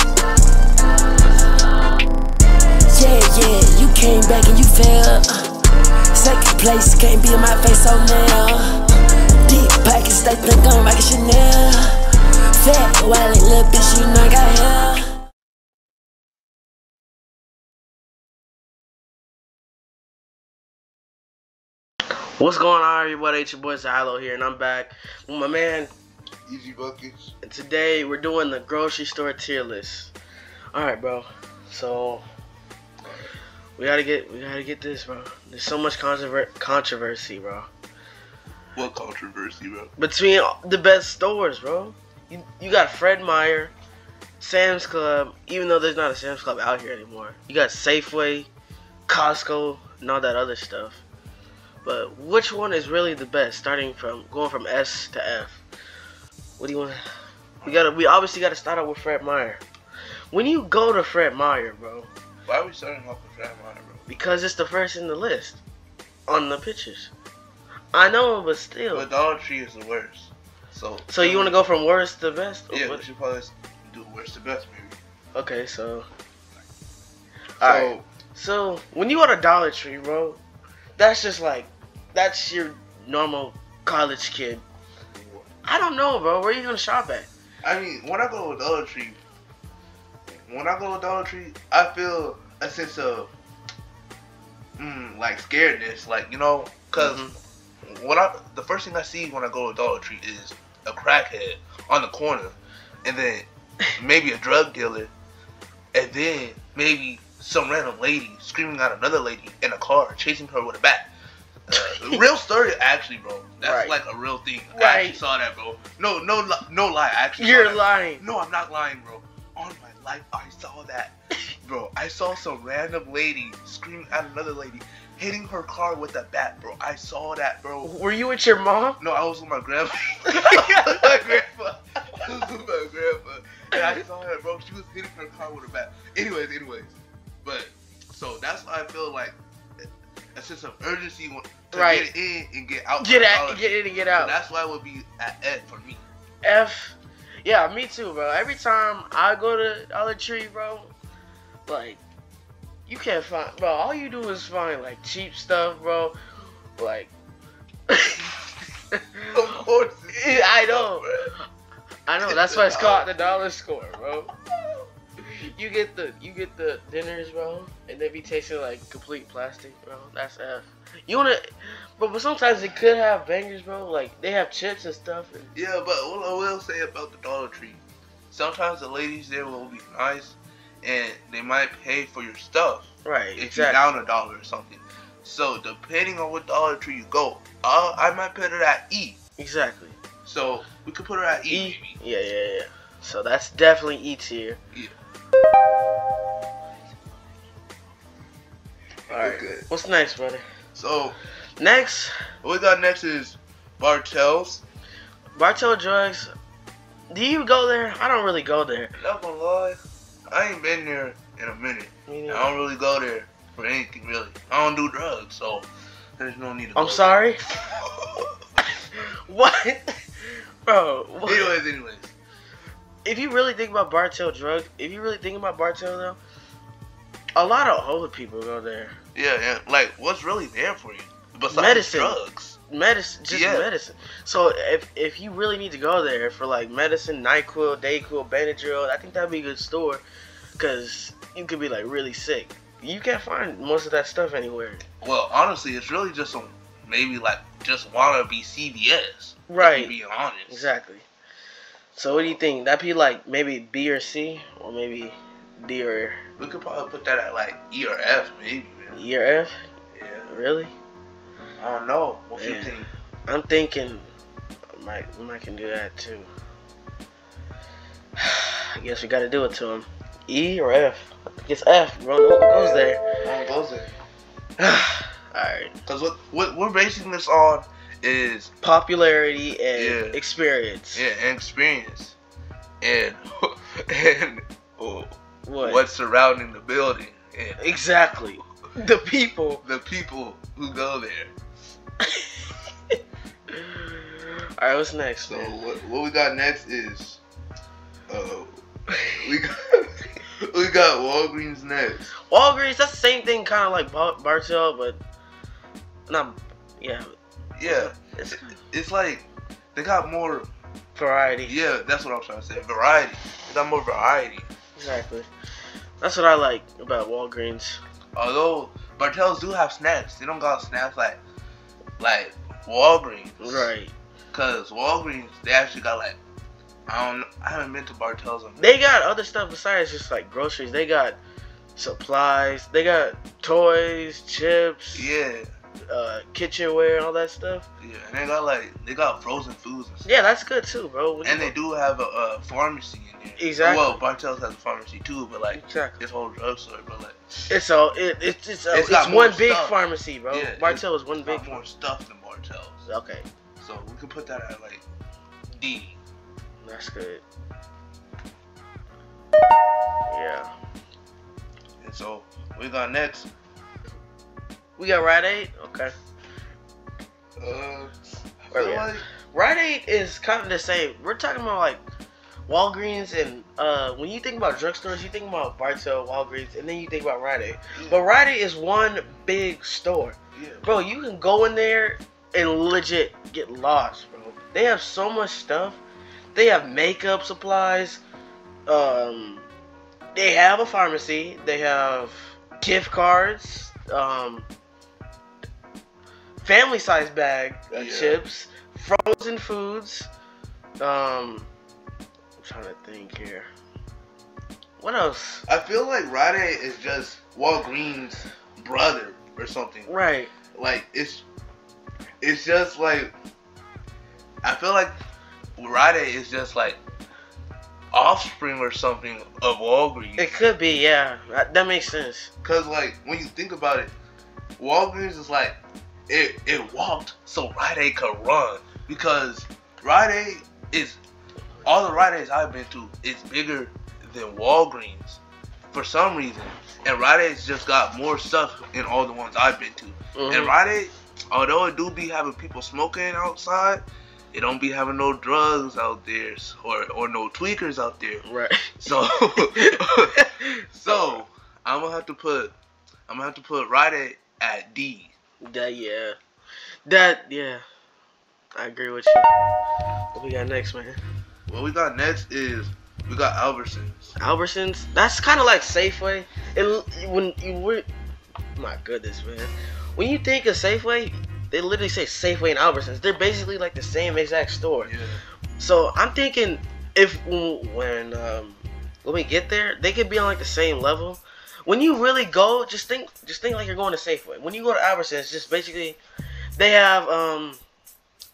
came back and you failed. Second place, can't be in my face, so now. Deep pockets, they think I'm rockin' Chanel. Fat, wallet, little bitch, you know I got hair. What's going on, everybody? It's your boy Xylo here, and I'm back with my man. Easy buckets. And today we're doing the grocery store tier list. All right, bro. So we gotta get we gotta get this, bro. There's so much controver- controversy, bro. What controversy, bro? Between the best stores, bro. You you got Fred Meyer, Sam's Club. Even though there's not a Sam's Club out here anymore, you got Safeway, Costco, and all that other stuff. But which one is really the best? Starting from going from S to F. What do you want? We gotta. We obviously gotta start out with Fred Meyer. When you go to Fred Meyer, bro, Why are we starting off with Meyer, bro? because it's the first in the list on the pictures. I know, but still. But Dollar Tree is the worst. So. so you want to go from worst to best? Yeah, what- we should probably do worst to best, maybe. Okay, so. So, Alright. So when you go to Dollar Tree, bro, that's just like, that's your normal college kid. I don't know, bro. Where are you gonna shop at? I mean, when I go to Dollar Tree, when I go to Dollar Tree, I feel a sense of, mm, like scaredness, like you know, because Mhm. when I the first thing I see when I go to Dollar Tree is a crackhead on the corner, and then maybe a drug dealer, and then maybe some random lady screaming at another lady in a car, chasing her with a bat. Uh, real story, actually, bro. That's Right. like a real thing. I actually saw that, bro. No, no, no lie. I actually, saw You're lying. No, I'm not lying, bro. Life, I saw that, bro. I saw some random lady screaming at another lady, hitting her car with a bat, bro. I saw that, bro. Were you with your mom? No, I was with my grandma. My grandpa. I was with my grandpa. And I saw her, bro. She was hitting her car with a bat. Anyways, anyways. But, so that's why I feel like a sense of urgency to Right. get in and get out. Get out, get in and get So out. that's why it would be at Ed for me. F. Yeah, me too, bro. Every time I go to Dollar Tree, bro, like, you can't find, bro. All you do is find like cheap stuff, bro. Like, Of course. I know. I know. That's why it's called the dollar store, bro. You get the you get the dinners, bro, and they be tasting like complete plastic, bro. That's F. You wanna, but but sometimes it could have bangers, bro. Like they have chips and stuff. And, Yeah, but what I will say about the Dollar Tree, sometimes the ladies there will be nice, and they might pay for your stuff right. if exactly. you down a dollar or something. So depending on what Dollar Tree you go, uh, I might put her at E. Exactly. So we could put her at E. E. Yeah, yeah, yeah. So that's definitely E tier. Yeah. All right. What's next, brother? So Next, what we got next is Bartell's. Bartell Drugs. Do you go there? I don't really go there. Not gonna lie, I ain't been there in a minute. I don't really go there for anything really. I don't do drugs, so there's no need to. I'm sorry. what, bro? What? anyways, anyways. if you really think about Bartell drugs, if you really think about Bartell though, a lot of older people go there. Yeah, yeah. Like, what's really there for you besides Medicine. drugs? Medicine, just Yeah. medicine. So if if you really need to go there for like medicine, Nyquil, Dayquil, Benadryl, I think that'd be a good store, cause you could be like really sick. You can't find most of that stuff anywhere. Well, honestly, it's really just some maybe like just wanna be CVS. Right. To be honest. Exactly. So what do you think? That'd be like maybe B or C, or maybe D or We could probably put that at like E or F, maybe. E F? Yeah. Really? I don't know. What you think? I'm thinking I might we might can do that too. I guess we gotta do it to him. E or F? I guess F, bro. Goes there. Goes there. Alright. Cause what, what we're basing this on is Popularity and Yeah. experience. yeah, and experience, and and oh, What? what's surrounding the building, and Exactly. The people. the people who go there. Alright, what's next, So man? what, what we got next is, uh, we got we got Walgreens next. Walgreens, that's the same thing, kind of like Bar- Bartell, but not. Yeah, Yeah, it's it's like they got more. variety. Yeah, that's what I'm trying to say. Variety. They got more variety. Exactly. That's what I like about Walgreens. Although Bartell's do have snacks, they don't got snacks like like Walgreens. Right. Cause Walgreens, they actually got like I don't. I haven't been to Bartell's. They got other stuff besides just like groceries. They got supplies. They got toys, chips, yeah, uh, kitchenware, and all that stuff. yeah, and they got like they got frozen foods and stuff. Yeah, that's good too, bro. When And they do have a, a pharmacy in there. Exactly. Well, Bartell's has a pharmacy too, but like exactly. this whole drugstore, but like It's all it, it's it's, uh, It's one big stuff. pharmacy, bro. Yeah, Bartell is one big. more stuff than Bartell's. Okay, So we could put that at like D. that's good. Yeah, And so we got next. We got Rite Aid. Okay, Uh, Where like Rite Aid is kind of the same. We're talking about like Walgreens and uh, when you think about drugstores, you think about Bartell, Walgreens, and then you think about Rite Aid. But Rite Aid is one big store. yeah, Bro, you can go in there and legit get lost, bro. They have so much stuff. They have makeup supplies. Um, they have a pharmacy. They have gift cards. Um, family size bag of Yeah. chips, frozen foods. Um, I'm trying to think here. What else? I feel like Rite Aid is just Walgreens' brother or something. Right. Like it's it's just like I feel like Rite Aid is just like offspring or something of Walgreens. It could be, yeah. That, that makes sense. Cause like when you think about it, Walgreens is like it it walked so Rite Aid could run because Rite Aid is all the Rite Aids I've been to is bigger than Walgreens for some reason, and Rite Aid's just got more stuff in all the ones I've been to. Mhm. And Rite Aid, although it do be having people smoking outside, it don't be having no drugs out there or or no tweakers out there. Right. So so I'm gonna have to put I'm gonna have to put Rite Aid at D. That yeah. That yeah. I agree with you. What we got next, man? What we got next is we got Albertsons. Albertsons. That's kind of like Safeway. And when you were, my goodness, man. When you think of Safeway, they literally say Safeway and Albertsons. They're basically like the same exact store. Yeah. So I'm thinking if when um, when we get there, they could be on like the same level. When you really go, just think just think like you're going to Safeway. When you go to Albertsons, just basically they have um